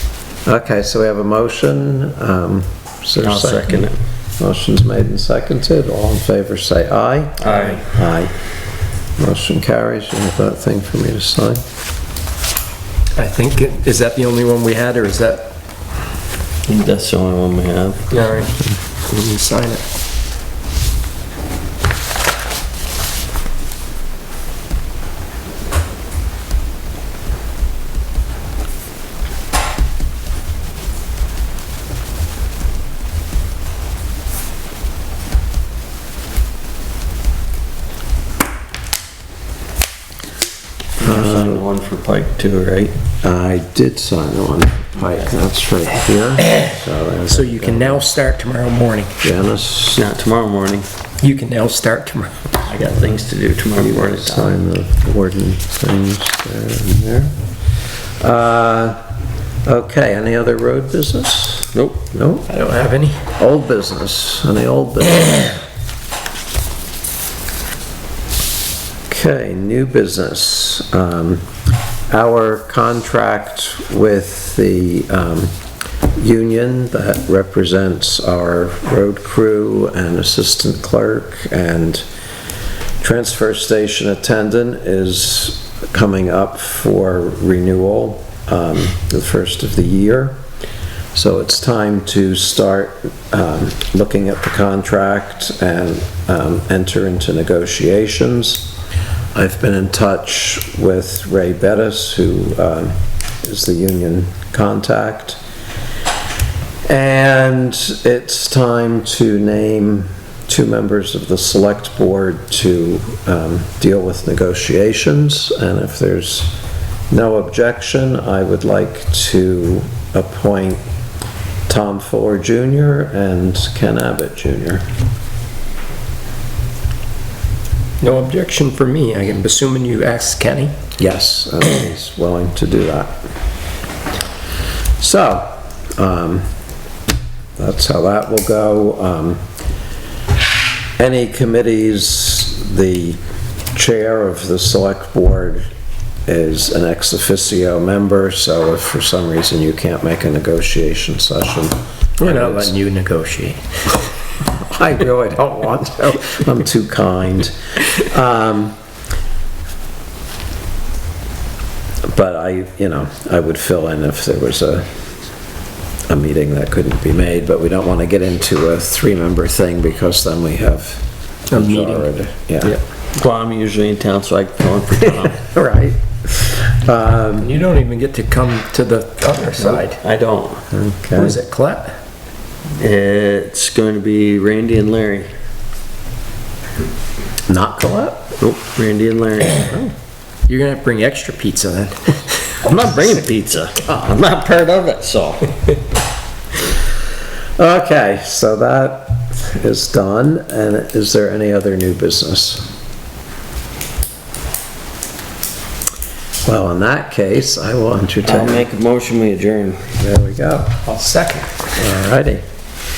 Okay, so we have a motion. um, is there a I'll second it. Motion's made and seconded. All in favor, say aye. Aye. Aye. Motion carries. You have that thing for me to sign? I think, it- is that the only one we had, or is that, That's the only one we have. all right, let me sign it. Sign the one for Pike too, right? I did sign the one, Pike, that's right here. So there's So you can now start tomorrow morning. Janice, Not tomorrow morning. You can now start tomorrow. I got things to do tomorrow morning. sign the warden things there and there. Uh, Okay, any other road business? Nope. No? I don't have any. Old business, any old business? Okay, new business. Um, Our contract with the um, union that represents our road crew and assistant clerk and transfer station attendant is coming up for renewal um, the first of the year. So it's time to start um, looking at the contract and um, enter into negotiations. I've been in touch with Ray Bettis, who um, is the union contact. And it's time to name two members of the select board to um, deal with negotiations. And if there's no objection, I would like to appoint Tom Fuller Jr. and Ken Abbott Jr. No objection for me. I am assuming you asked Kenny. Yes, and he's willing to do that. So, um, that's how that will go. Um, any committees, the chair of the select board is an ex officio member, so if for some reason you can't make a negotiation session. We're not letting you negotiate. I really don't want to. I'm too kind. Um, But I, you know, I would fill in if there was a, a meeting that couldn't be made, but we don't want to get into a three-member thing because then we have. A meeting. majority. Yeah, Well, I'm usually in town, so I can phone for Tom. all right. You don't even get to come to the other side. I don't. Who is Okay. it, Clett? It's going to be Randy and Larry. Not Colette? Nope, Randy and Larry. You're gonna have to bring extra pizza then. I'm not bringing pizza. I'm not part of it, so. Okay, so that is done, and is there any other new business? Well, in that case, I will I'll entertain, make a motion, we adjourn. there we go, I'll second. all righty.